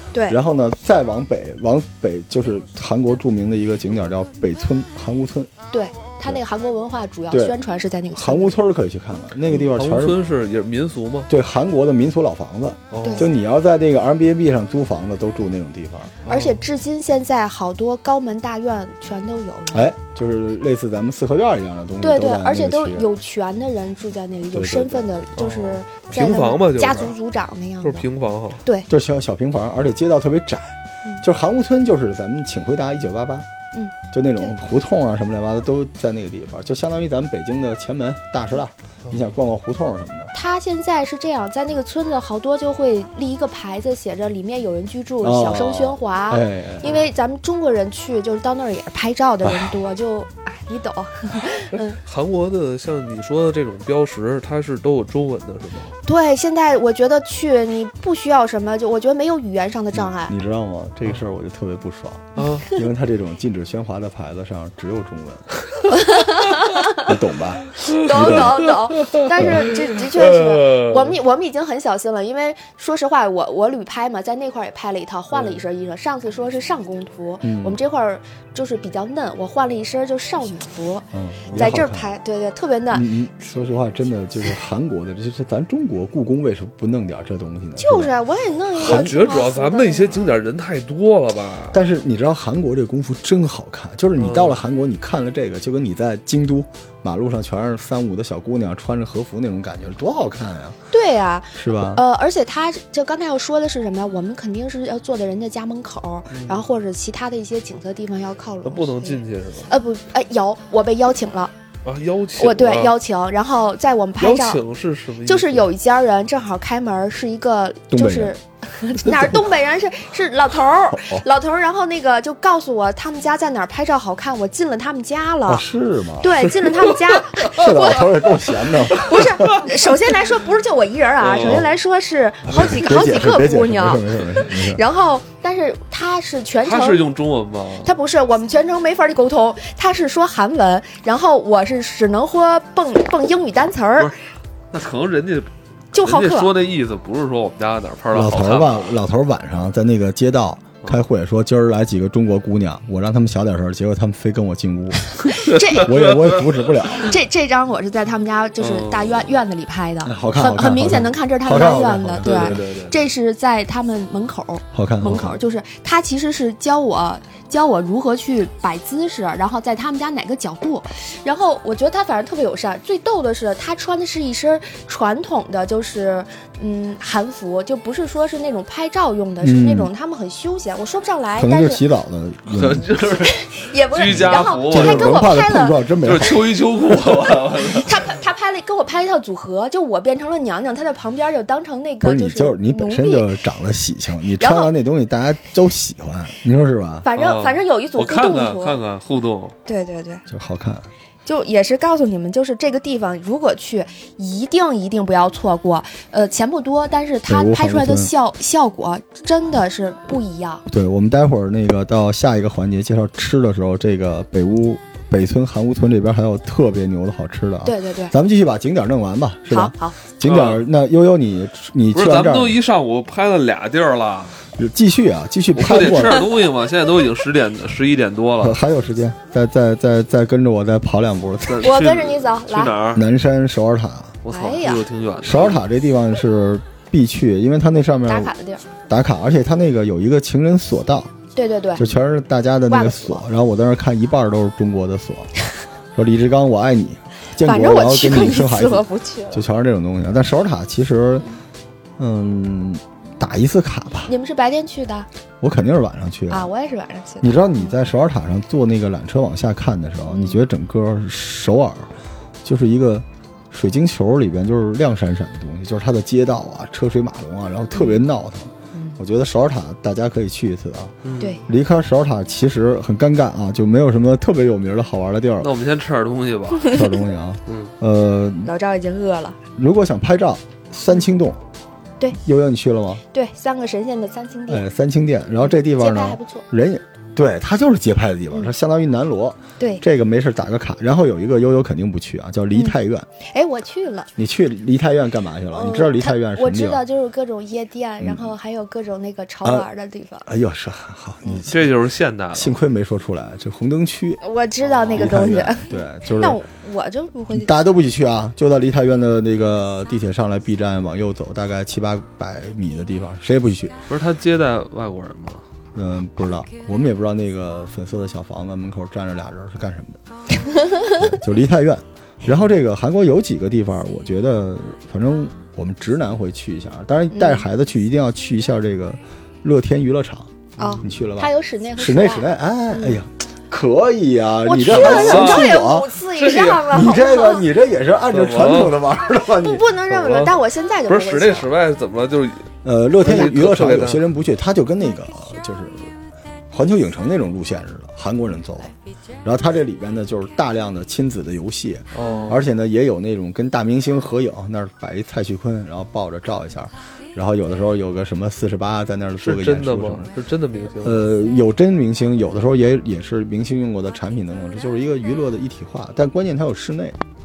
对然后呢再往北，往北就是韩国著名的一个景点儿叫北村韩屋村。对，它那个韩国文化主要对宣传是在那个韩屋村儿可以去看看，那个地方唐全屋是村是也是民俗吗？对韩国的民俗老房子。哦对就你要在这个 Airbnb 上租房子，都住那种地方。而且至今现在好多高门大院全都有了。哎，就是类似咱们四合院一样的东西，对都对在，那而且个都区域啊有权的人住在那里，对有对身份的，就是哦在平他们房嘛就是啊家族族长那样就的是。平房哈。对，就是小小平房，而且街道特别窄。就是韩屋村，就是咱们《请回答一九八八》，嗯，就那种胡同啊什么乱七八糟都在那个地方，就相当于咱们北京的前门大石大。嗯你想逛逛胡同什么的，他现在是这样，在那个村子好多就会立一个牌子，写着里面有人居住，哦小声喧哗。哎，哎因为咱们中国人去，就是到那儿也是拍照的人多，就哎，你懂。韩国的像你说的这种标识，它是都有中文的是吗？对，现在我觉得去你不需要什么，就我觉得没有语言上的障碍。你知道吗？这个事儿我就特别不爽，啊，因为它这种禁止喧哗的牌子上只有中 文，你懂吧？懂懂懂，但是这的确哎是。呃呃我们我们已经很小心了，因为说实话，我我旅拍嘛，在那块儿也拍了一套，换了一身衣嗯裳。上次说是上工服，我们这块儿就是比较嫩，我换了一身就少女服，嗯，也在好这儿看拍，对对，特别嫩。嗯嗯，说实话，真的就是韩国的，这这咱中国故宫为什么不弄点这东西呢？就是是吧。啊，我也弄一个。我觉得主要啊咱们那些，景点人太多了吧？但是你知道韩国这功夫真好看，就是你到了韩国，你看了这个，就跟你在京都服，马路上全是三五的小姑娘穿着和服那种感觉，多好看呀，对呀、是吧？呃，而且他就刚才要说的是什么呀？我们肯定是要坐在人家家门口，然后或者其他的一些景色地方要靠嗯那拢。不能进去是吧？呃不，呃有，我被邀请了，啊，邀请我对啊邀请，然后在我们拍邀照，请是什么意思？就是有一家人正好开门，是一个东就北是人 哪儿东北人是是老头儿哦，老头儿，然后那个就告诉我他们家在哪儿拍照好看，我进了他们家了。啊，是吗？对，进了他 们家，这老头儿也够闲的，不是，首先来说不是就我一人啊，哦首先来说是好几个哦别好几解释，个别解释，姑没事娘，没事没事没事。然后但是他是全他是程。用中文吗？他不是，我们全程没法儿沟通。他是说韩文，然后我是只能说蹦蹦英语单词不儿是，那可能人家就好人家说客。那意思不是说我们家哪儿拍的老好头看儿吧，老头儿晚上在那个街道开会，说今儿来几个中国姑娘，我让他们小点声儿，结果他们非跟我进屋，这 我也我也阻止不了。 这这张我是在他们家就是大院、嗯院子里拍的，哎哦好看好很看很明好显看能看这是他好们看家好看院好子，看对对对对，啊这是在他们门口。好看，好门口看就是他，其实是教我教我如何去摆姿势，然后在他们家哪个角度。然后我觉得他反正特别友善。最逗的是，他穿的是一身传统的，就是嗯韩服，就不是说是那种拍照用的，是嗯那种他们很休闲。我说不上来可，能但就是是洗澡的，可能嗯就是也不是。居家然后服这他种跟文我化的拍碰了撞真没就是有。秋衣秋裤吧。他拍他拍了给我拍了一套组合，就我变成了娘娘，他在旁边就当成那不个是你是奴就是婢。你本身就长得喜庆，你然穿后完那东西大家都喜欢，你说是吧？反正嗯反正有一组我互看动看图，看看互动，对对对，就好看，就也是告诉你们，就是这个地方如果去，一定一定不要错过。呃，钱不多，但是它对无法拍出来的无天啊效效果真的是不一样。对我们待会儿那个到下一个环节介绍吃的时候，这个北屋北村韩屋村这边还有特别牛的好吃的啊。，对对对，咱们继续把景点弄完吧，是好吧？好，景点儿那悠悠你你呃不去是咱完这们都儿一上午拍了俩地儿了，继续啊，继续我拍不得过吃点东西吗？现在都已经十点十一点多 呃了，还有时间，再再再再跟着我再跑两步。咱我去跟着你走，去哪来，儿？南山首尔塔，我操，哎呀住的挺远的。哎首尔塔这地方是必去，因为它那上面打卡的地儿。打卡，而且它那个有一个情人索道，对对对就，全是大家的那万个索锁，然后我在那儿看一半都是中国的锁，说李志刚我爱你，建反国正我要我去过跟一你生孩次，子，我不去了就。全是这种东西。啊但首尔塔其实，嗯，打一次卡吧，你们是白天去的我肯定是晚上去的啊？我也是晚上去的。你知道你在首尔塔上坐那个缆车往下看的时候，嗯你觉得整个首尔就是一个水晶球里边就是亮闪闪的东西，就是它的街道啊、车水马龙啊，然后特别闹腾。嗯我觉得首尔塔大家可以去一次啊。嗯对，离开首尔塔其实很尴尬啊，就没有什么特别有名的好玩的地儿 那我们先吃点东西吧。小东西啊。嗯，呃，老赵已经饿了。如果想拍照，三清洞。对，悠悠你去了吗？对，三个神仙的三清殿，哎，三清殿，然后这地街方拍还呢不，错。人也对，它就是街拍的地方，它相当于南锣。对，这个没事打个卡。然后有一个悠悠肯定不去啊，叫梨泰院。哎，我去了。你去梨泰院干嘛去了？嗯你知道梨泰院是什我么知地道，方？嗯就是各种夜店，然后还有各种那个潮玩的地方。哎呦，是好，你这就是现代了。幸亏没说出来，这红灯区我知道那个梨泰东西，院，对，就那是我嗯我就不会去。大家都不许去啊，就到梨泰院的那个地铁上来 B 站往右走，大概七八百米的地方，谁也不许去。不是他接待外国人吗？嗯，不知道，我们也不知道那个粉色的小房子门口站着俩人是干什么的， 对就离太远。然后这个韩国有几个地方，我觉得反正我们直男会去一下，当然带着孩子去一定要去一下这个乐天娱乐场，哦你去了吧它？有室内和嗯室内外室内，哎哎呀，可以啊！我你去这了还怎想么去也我五？次这是以上了，你好啊这不个嗯好你这也是按照传统的玩儿的吧？你不不能这么怎么说了，但我现在就不是会室内去室外怎么了？就是呃，乐天娱乐场那个有些人不去，他就跟那个就是环球影城那种路线似的，韩国人走。然后他这里边呢，就是大量的亲子的游戏，哦，而且呢也有那种跟大明星合影，那儿摆一蔡徐坤，然后抱着照一下，然后有的时候有个什么四十八在那儿做是个真演的出什么吗的。？是真的明星？呃，有真明星，有的时候也也是明星用过的产品等等，这就是一个娱乐的一体化。但关键它有室内，